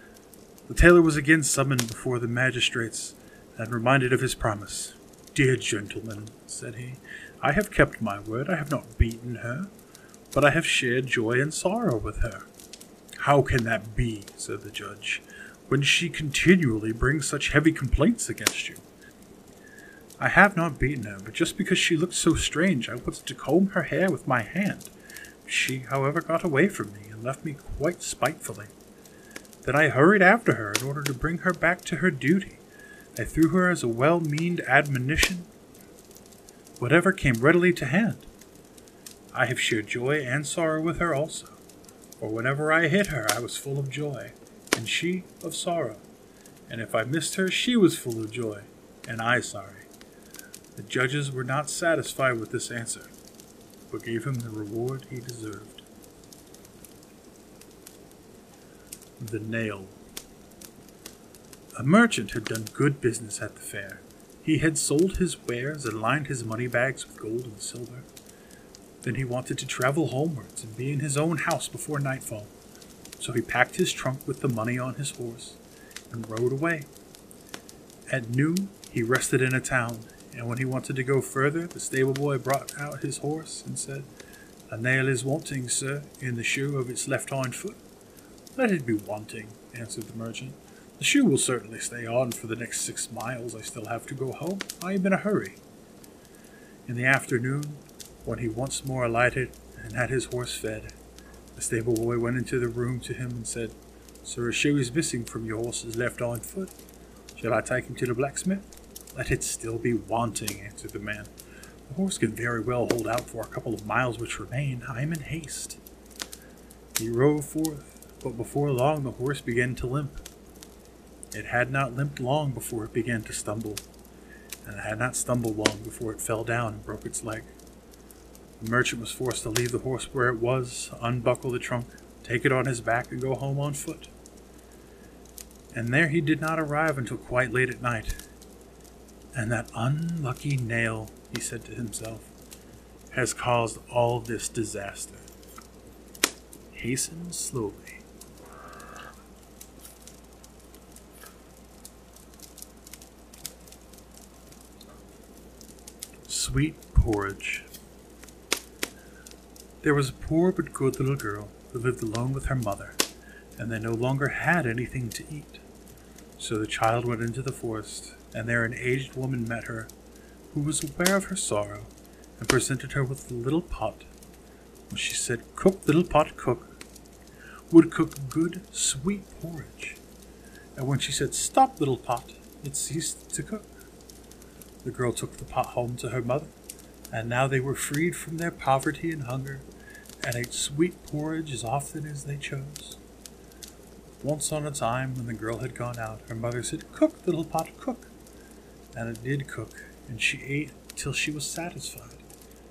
The tailor was again summoned before the magistrates and reminded of his promise. Dear gentlemen, said he, I have kept my word. I have not beaten her, but I have shared joy and sorrow with her. How can that be, said the judge, when she continually brings such heavy complaints against you? I have not beaten her, but just because she looked so strange, I wanted to comb her hair with my hand. She, however, got away from me and left me quite spitefully. Then I hurried after her in order to bring her back to her duty. I threw her as a well meaned admonition, whatever came readily to hand. I have shared joy and sorrow with her also, for whenever I hit her, I was full of joy, and she of sorrow. And if I missed her, she was full of joy, and I sorry. The judges were not satisfied with this answer, but gave him the reward he deserved. The Nail A merchant had done good business at the fair. He had sold his wares and lined his money bags with gold and silver. Then he wanted to travel homewards and be in his own house before nightfall. So he packed his trunk with the money on his horse and rode away. At noon, he rested in a town and when he wanted to go further, the stable boy brought out his horse and said, A nail is wanting, sir, in the shoe of its left hind foot. Let it be wanting, answered the merchant. The shoe will certainly stay on for the next six miles I still have to go home. I am in a hurry. In the afternoon, when he once more alighted and had his horse fed, the stable boy went into the room to him and said, Sir, a shoe is missing from your horse's left hind foot. Shall I take him to the blacksmith? Let it still be wanting, answered the man. The horse can very well hold out for a couple of miles which remain. I am in haste. He rode forth, but before long the horse began to limp. It had not limped long before it began to stumble, and it had not stumbled long before it fell down and broke its leg. The merchant was forced to leave the horse where it was, unbuckle the trunk, take it on his back, and go home on foot. And there he did not arrive until quite late at night. And that unlucky nail, he said to himself, has caused all this disaster. Hasten slowly. Sweet porridge. There was a poor but good little girl who lived alone with her mother, and they no longer had anything to eat. So the child went into the forest, and there an aged woman met her, who was aware of her sorrow, and presented her with a little pot. She said, Cook, little pot, cook, would cook good, sweet porridge. And when she said, Stop, little pot, it ceased to cook. The girl took the pot home to her mother, and now they were freed from their poverty and hunger, and ate sweet porridge as often as they chose. Once on a time, when the girl had gone out, her mother said, Cook, little pot, cook. And it did cook, and she ate till she was satisfied.